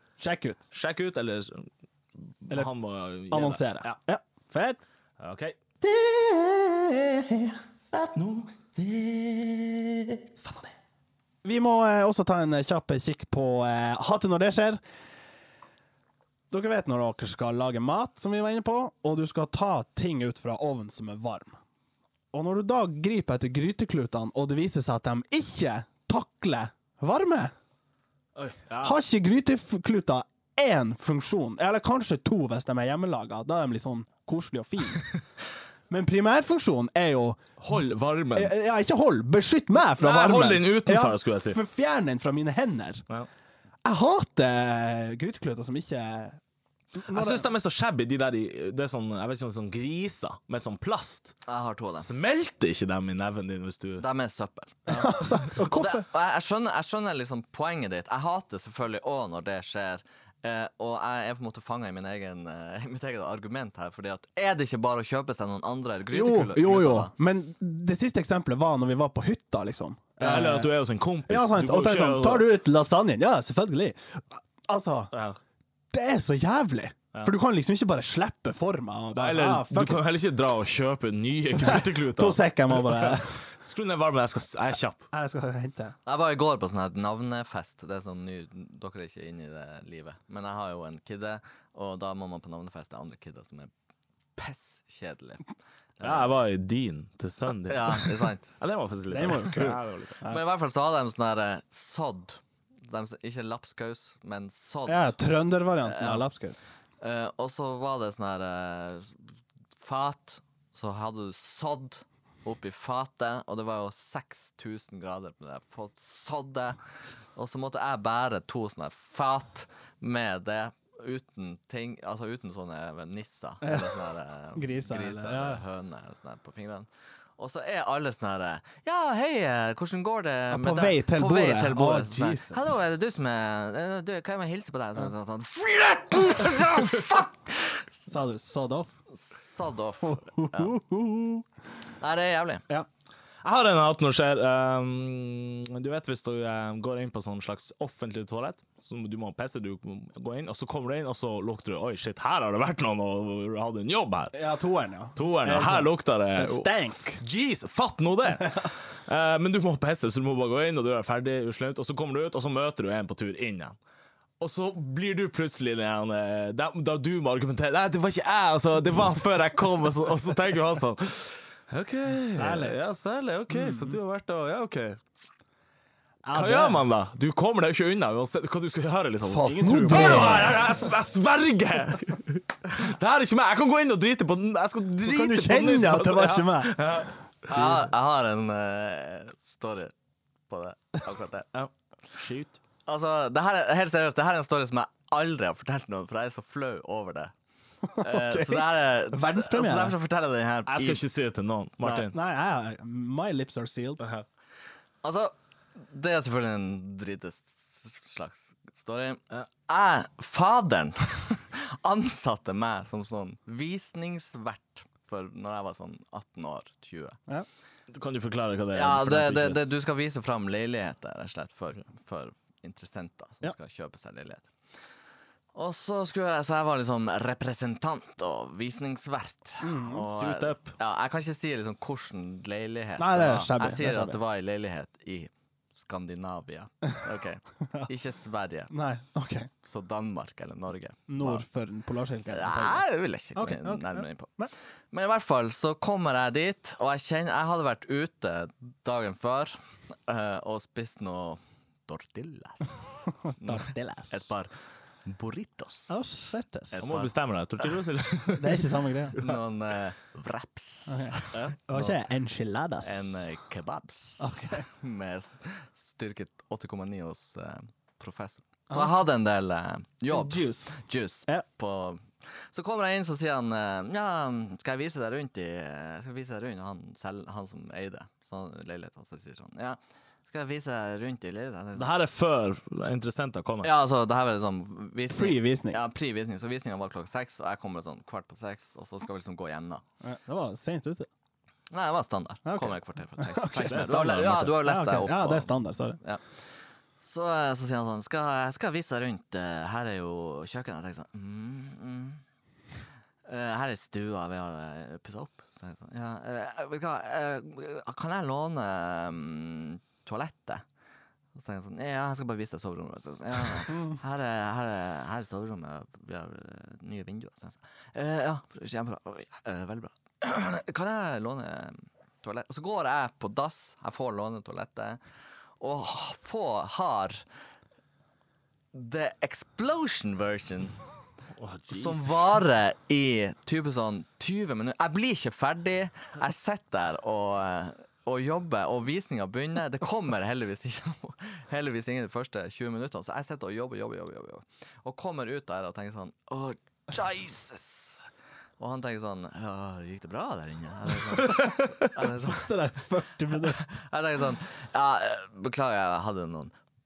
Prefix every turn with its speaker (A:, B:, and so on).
A: Sjekk ut.
B: sjekk ut, eller,
A: Eller
B: han må gi deg.
A: Annonsere.
B: Ja.
A: Ja, fett.
B: OK.
A: Vi må eh, også ta en eh, kjapp kikk på eh, hatet når det skjer. Dere vet når dere skal lage mat, som vi var inne på, og du skal ta ting ut fra ovnen som er varm. Og når du da griper etter gryteklutene, og det viser seg at de ikke takler varme,
B: Oi, ja.
A: har ikke grytekluter én funksjon, eller kanskje to hvis de er hjemmelaga, da er de litt sånn koselige og fine. Men primærfunksjonen er jo
B: Hold varmen.
A: ja, ikke hold, beskytt meg fra
B: Nei,
A: varmen.
B: hold den utenfor, skulle jeg si.
A: for Fjern den fra mine hender.
B: Ja.
A: Jeg hater grytekløter som ikke
B: Jeg syns de er så shabby, de der i det er sånn, jeg vet ikke, om det er sånn griser med sånn plast.
C: Jeg har to av dem.
B: Smelter ikke dem i neven din hvis du
C: De er søppel.
A: altså, og
C: Det,
A: hvorfor?
C: og jeg, jeg, skjønner, jeg skjønner liksom poenget ditt. Jeg hater selvfølgelig òg når det skjer. eh, og jeg er på en måte fanga i min egen, eh, mitt eget argument her. Fordi at Er det ikke bare å kjøpe seg noen andre
A: Jo,
C: grytekuler?
A: jo, jo. Men det siste eksempelet var når vi var på hytta, liksom.
B: Eller at du er hos en kompis.
A: Ja, sant.
B: Du går
A: Og det er
B: ikke
A: sånn, tar du ut lasagnen? Ja, selvfølgelig. Altså,
B: Ja.
A: det er så jævlig. For du kan liksom ikke bare slippe forma og bare
B: Eller
A: sånn, ah,
B: du
A: fuck
B: kan
A: it.
B: heller ikke dra og kjøpe nye
A: To
B: grytekluter.
A: sek, jeg må bare
B: Skru ned varmen, jeg, skal, jeg er kjapp.
A: Jeg skal hente.
C: Jeg var i går på sånn her navnefest. Det er sånn ny, Dere er ikke inne i det livet. Men jeg har jo en kidde, og da må man på navnefest til andre kidder som er pisskjedelige.
B: Ja, jeg var i din til sønnen din.
C: Ja, det er sant.
B: Ja, det var faktisk litt
A: Den var jo kul.
B: Ja, det var litt artig.
C: Men i hvert fall så hadde de sånn her eh, sodd. De, som- ikke lapskaus, men sodd.
A: Ja, trøndervarianten av lapskaus.
C: Eh, og så var det sånn her eh, fat, så hadde du sådd, opp i fatet, og det var jo 6000 grader på det på soddet. Og så måtte jeg bære to sånne fat med det. Uten ting, altså uten sånne nisser eller sånne eh,
A: Griser, eller-
C: griser
A: ja.
C: eller høner eller sånne her på fingrene. Og så er alle sånn her Ja, hei, eh, hvordan går det med
A: på
C: deg?»
A: vei til
C: på
A: bordet.
C: Vei til
A: Å,
C: bordet sånn her,
A: Jesus.
C: Hallo, er det du som er eh, du, Kan jeg må hilse på deg? Sånn, sånn, sånn. Flytten! Sånn, Fuck!
A: Sa du sod off?
C: Sod off. Nei, det er jævlig.
A: Ja.
B: Jeg har en at noe skjer. Um, du vet hvis du eh, går inn på sånn slags offentlig toalett, så må- du må pisse, du går inn, og så kommer du inn, og så lukter du Oi, shit, her har det vært noen og hatt en jobb her.
A: ja, toeren, ja.
B: Toeren,
A: Ja,
B: og her
A: sant.
B: lukter det
A: Det stank.
B: Jeez, fatt nå det! Eh, men du må pisse, så du må bare gå inn, og du er ferdig, uslemt, og så kommer du ut, og så møter du en på tur inn igjen. Og så blir du plutselig den igjen eh, da, da du må argumentere Nei, det var ikke jeg, altså. Det var før jeg kom. Og så, og så tenker han sånn OK. Særlig. Ja, særlig. OK, så du har vært og Ja, OK.
A: Mm. Ja,
B: Hva
A: det-
B: gjør man da? Du kommer deg jo ikke unna uansett hva du skal gjøre, liksom.
A: Fatt,
B: Ingen
A: nå
B: tror på
A: dør jeg!
B: det. jeg, jeg, jeg, jeg sverger! Det her er ikke meg. Jeg kan gå inn og drite på den. Jeg skal drite
A: Kan du
B: på
A: kjenne
B: nytt,
A: at det
B: altså.
A: var
B: Ja.
A: ikke meg?
C: Jeg har, jeg har en eh, story på det. Akkurat det.
B: Ja. Skyt.
C: Altså, det her er helt seriøst, det her er en story som jeg aldri har fortalt noen, for jeg er så flau over det. Eh, Så det her er
A: Verdenspremiere.
C: Så derfor så forteller jeg den her.
B: Jeg skal
C: i-
B: ikke si det til noen. Martin.
A: Nei, jeg, my lips are sealed.
C: Altså, det er selvfølgelig en drites slags story. Jeg, faderen, ansatte meg som sånn visningsvert for når jeg var sånn 18 år, 20.
A: Ja.
B: Kan du forklare hva det er?
C: Ja,
B: for
C: det,
B: dem som
C: det,
B: ikke-
C: det, du skal vise fram leiligheter, rett og slett, for, for interessenter som
A: Ja.
C: skal kjøpe seg leilighet. Og så skulle jeg, så jeg var liksom representant og visningsvert.
A: Mm,
C: og,
B: suit up.
C: Ja, jeg kan ikke si liksom hvordan leilighet
A: Nei, det er
C: var.
A: shabby,
C: Jeg
A: det er
C: sier
A: shabby.
C: at det var ei leilighet i Skandinavia. Ok, Ikke Sverige,
A: Nei, OK.
C: så Danmark eller Norge.
A: Nord for polarsirkelen.
C: Nei, det vil jeg ikke gå
A: Ok,
C: inn-
A: ok,
C: nærmere
A: ja.
C: inn på.
A: Nei.
C: Men i hvert fall så kommer jeg dit, og jeg kjenner Jeg hadde vært ute dagen før eh, og spist noe tortillas.
A: Tortillas.
C: Et par burritos.
A: Å, svettes.
B: Du må bestemme deg. Tortillos eller
A: Det er ikke samme greia. Det
C: Noen eh, wraps.
A: var ikke enchiladas.
C: En eh, kebabs. Med s- styrket 8,9 hos eh, professor. Så
A: Ah.
C: jeg hadde en del eh, jobb.
A: Juice.
C: juice
A: Ja.
C: på Så kommer jeg inn, så sier han eh, Ja, skal jeg vise deg rundt i Skal jeg vise deg rundt han, selv, han som eide så leiligheten? Så sier han ja, skal jeg vise deg rundt i leiligheten?
B: Det her er før interessenter kommer.
C: Ja, altså, det her var liksom visning.
A: Pre-visning.
C: Ja, pre-visning. Så visninga var klokka seks, og jeg kommer sånn kvart på seks, og så skal vi liksom gå gjennom.
A: Det var seint ute.
C: Nei, det var standard.
A: Ja, ok.
C: Kommer et kvarter fra seks. Trenger ikke
B: det er
C: mer. Da har le-
A: Ja,
B: standard, Martin.
C: ja, du har jo lest
A: ok.
C: deg opp.
A: ja,
C: på-
A: det er standard. Sorry.
C: Så, så sier han sånn Skal jeg skal vise deg rundt eh, Her er jo kjøkkenet Jeg tenker sånn mm, mm. Eh, Her er stua vi har uh, pusset opp Så jeg sånn ja, eh, vet du hva, eh, Kan jeg låne mm, toalettet? Så tenker jeg sånn Ja, jeg skal bare vise deg soverommet så, ja, her, er, her, er, her er soverommet Vi har eh, nye vinduer så jeg sånn, eh, Ja, kjempebra Oi, eh, Veldig bra Kan jeg låne toalett? Og så går jeg på dass Jeg får låne toalettet og ha- få har the explosion version, som varer i type sånn 20 minutter. Jeg blir ikke ferdig. Jeg sitter der og, eh, og jobber, og visninga begynner. Det kommer heldigvis ikke noe- heldigvis ingen de første 20 minuttene, så jeg sitter og jobber, jobber, jobber. jobber. Og kommer ut der og tenker sånn Å, Jesus! Og han tenker sånn Ja, gikk det bra der inne? Jeg tenker sånn, jeg tenker sånn,
A: Det der 40 minutter.
C: jeg tenker sånn ja, eh, Beklager, jeg hadde noen